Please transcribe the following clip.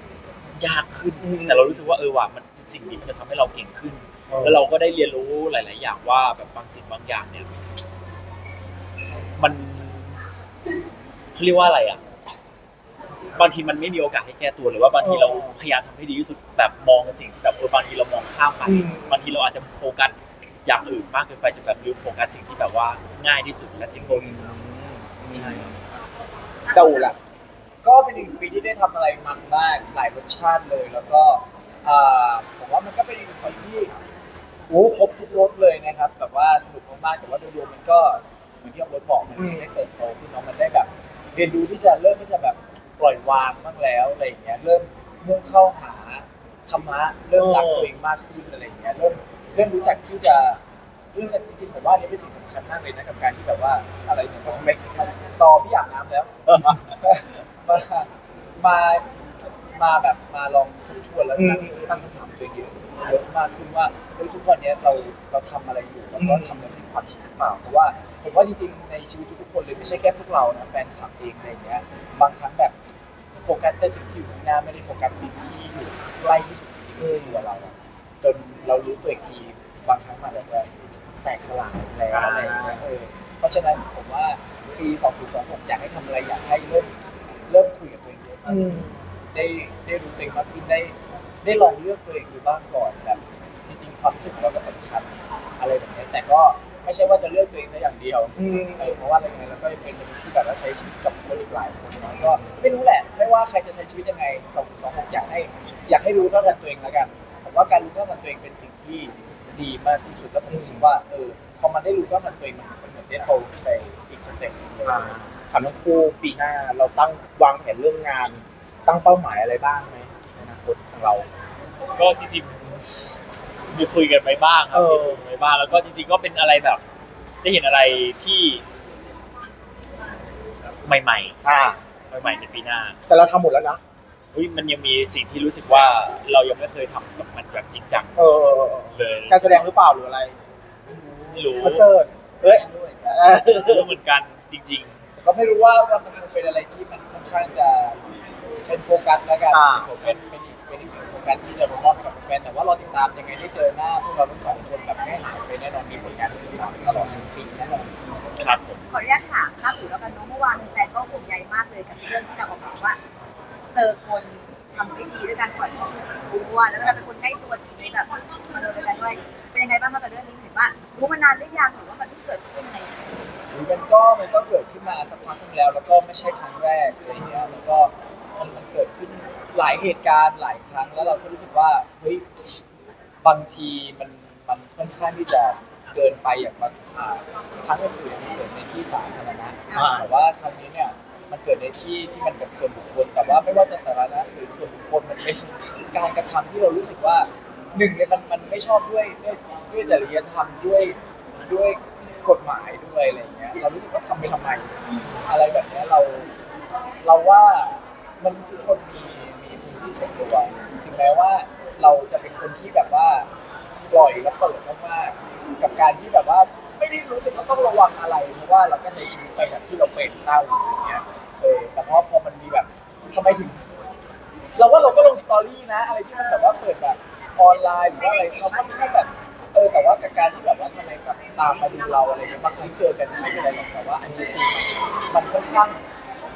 ยากขึ้น แต่เรารู้สึกว่าเออว่ะมันสิ่งนี้มันจะทำให้เราเก่งขึ้น แล้วเราก็ได้เรียนรู้หลาย ๆ อย่างว่าแบบบางสิ่งบางอย่างเนี่ย มันเขาเรียกว่าอะไรอะ บางทีมันไม่มีโอกาสให้แก้ตัวหรือว่าบางทีเออเราพยายามทำให้ดีที่สุดแบบมองสิ่งที่แบบเออบางทีเรามองข้ามไปอืมบางทีเราอาจจะโฟกัสอย่างอื่นมากเกินไปจนแบบลืมโฟกัสสิ่งที่แบบว่าง่ายที่สุดและสิ่งที่สุดใช่ครับเจ้าล่ะก็เป็นอีกปีที่ได้ทำอะไรมันมากหลายรสชาติเลย แล้วก็อ่าผมว่ามันก็เป็นอีกปีที่โอ้ครบทุกรสเลยนะครับแบบว่าสนุกมากๆแต่ว่าโดยรวมมันก็เหมือนที่อรถบอกมันอืมได้เติบโตขึ้นเนาะมันได้แบบ เรียนรู้ที่จะเริ่มที่จะแบบ ปล่อยวางบ้างแล้วอะไรอย่างเงี้ยเริ่มมุ่งเข้าหาธรรมะเริ่มรักตัวเองมากขึ้นอะไรอย่างเงี้ยเริ่มเริ่มรู้จักที่จะเรื่องจริงๆผมว่าอันนี่เป็นสิ่งสำคัญมากเลยนะกับการที่แบบว่าอะไรเนี่ยต้องไม่ต่อพี่อาบน้ำแล้วมามามาแบบมาลองทบทวนแล้วนั่งตั้งคำถามตัวเองเยอะเยอะมากขึ้นว่าเฮ้ยทุกวันเนี้ยเราเราทำอะไรอยู่แล้วก็ทำแล้วมีความสุขหรือเปล่าเพราะว่าผมว่าจริงๆในชีวิตทุกๆคนเลยไม่ใช่แค่พวกเรานะแฟนคลับเองอะไรอย่างเงี้ยบางครั้งแบบ โฟกัสแต่สิ่งที่อยู่ข้างหน้าไม่ได้โฟกัสสิ่งที่อยู่ใกล้ที่สุดจริงๆคือตัวเราอะจนเรารู้ตัวอีกทีบางครั้งมันอาจจะแตกสลายแล้วอะไรอย่างเงี้ยเออเพราะฉะนั้นผมว่าปี2026อยากให้ทำอะไรอยากให้เริ่มเริ่มคุยกับตัวเองเยอะมากขึ้นได้ได้รู้ตัวเองมากขึ้นได้ได้ลองเลือกตัวเองดูบ้างก่อนแบบจริงๆความรู้สึกของเราก็สำคัญอะไรแบบนี้แต่ก็ ไม่ใช่ว่าจะเลือกตัวเองซะอย่างเดียวอืม เออเพราะว่าอะไรเงี้ยเราก็เป็นมนุษย์ที่แบบว่าใช้ชีวิตกับคนอีกหลายคนเนาะก็ไม่รู้แหละ ไม่ว่าใครจะใช้ชีวิตยังไงสองสองหกอยากให้ อยากให้รู้เท่าทันตัวเองแล้วกันผมว่าการรู้เท่าทันตัวเองเป็นสิ่งที่ดีมากที่สุดแล้วผมรู้สึกว่าเออพอมันได้รู้เท่าทันตัวเองมันมันเหมือนได้โตขึ้นไปอีกสเต็ปหนึงเลยอ่าถามทั้งคู่ปีหน้าเราตั้งวางแผนเรื่องงาน ตั้งเป้าหมายอะไรบ้างไหมในอนาคตของเรา ก็จริงๆ มีคุยกันไปบ้างครับเออมีคุยกันไปบ้างแล้วก็จริงๆก็เป็นอะไรแบบ ได้เห็นอะไรที่ ใหม่อ่า ๆใหม่ๆในปีหน้าแต่เราทำหมดแล้วนะอุ๊ยมันยังมีสิ่งที่รู้สึกว่าเรายังไม่เคยทำกับมันแบบจริงจังเออ เลยการแสดงหรือเปล่าหรืออะไรไม่รู้ไม่รู้คอนเสิร์ตเฮ้ยด้วยกันเออไม่รู้เหมือนกันจริง แต่ก็ไม่รู้ว่าว่ามันคงเป็นอะไรที่มันค่อนข้างจะเป็นโฟกัสแล้วกันอ่าผมเป็นเป็นอีกเป็นอีกหนึ่งโฟ กัสที่จะมามอบให้กับแฟนๆแต่ว่ารอติดตามยังไงได้เจอหน้าพวกเราทั้งสองคนแบบไม่หายไปแน่นอนมีผลงานที่ติดตามตลอดทั้งปีแน่นอนๆครับผมขออนุญาตถามข้ามถือแล้วกันเน้องเมื่อวานแฟนก็ห่วงใยมากเลยกับเรื่องที่เราบอกว่า เจอคนทำไม่ดีด้วยการปล่อยของตัวแล้วก็เราเป็นคนใกล้ตัวในแบบมาโดนกันด้วยเป็นยังไงบ้างคะกับเรื่องนี้เห็นว่ารู้มานานหรือยังหรือว่ามันเพิ่งเกิดขึ้นในหรือมันก็มันก็เกิดขึ้นมาสักพักหนึงแล้ว แล้วก็ไม่ใช่ครั้งแรกอะไรเงี้ยมันก็มันมันเกิดขึ้น หลายเหตุการณ์หลายครั้งแล้วเราก็รู้สึกว่าเฮ้ยบางทีมันมันค่อนข้างที่จะเกินไปอย่างบางอ่าครั้งอื่นๆมันเกิดในที่สาธารณะอ่า แต่ว่าครั้งนี้เนี่ยมันเกิดในที่ที่มันแบบส่วนบุคคลแต่ว่าไม่ว่าจะสาธารณะหรือส่วนบุคคลมันไม่ใช่การกระทำที่เรารู้สึกว่าหนึ่งเลยมันมันไม่ชอบด้วยด้วยด้วยจริยธรรมด้วยด้วยกฎหมายด้วยอะไรอย่างเงี้ยเรารู้สึกว่าทำไปทำไมอะไรแบบเนี้ยเรา เราว่ามันทุกคนมีมีพื้น ที่ส่วนตัวถึงแม้ว่าเราจะเป็นคนที่แบบว่าปล่อยและเปิดมากๆกับการที่แบบว่าไม่ได้รู้สึกว่าต้องระวังอะไรเพราะว่าเราก็ใช้ชีวิตไปแบบที่เราเป็นเต้าอย่างเงี้ยเออแต่พอพอมันมีแบบทำไมถึงเราว่าเราก็ลงสตอรี่นะ อะไรที่มันแบบว่าเปิดแบบออนไลน์หรือว่าอะไรเราค่อนข้างแบบเออแต่ว่ากับการที่แบบว่าทำไมแบบตามมาดูเราอะไรเงี้ยบางครั้งเจอกันไม่เป็นไรหรอกแต่ว่าอันนี้คือมันค่อนข้าง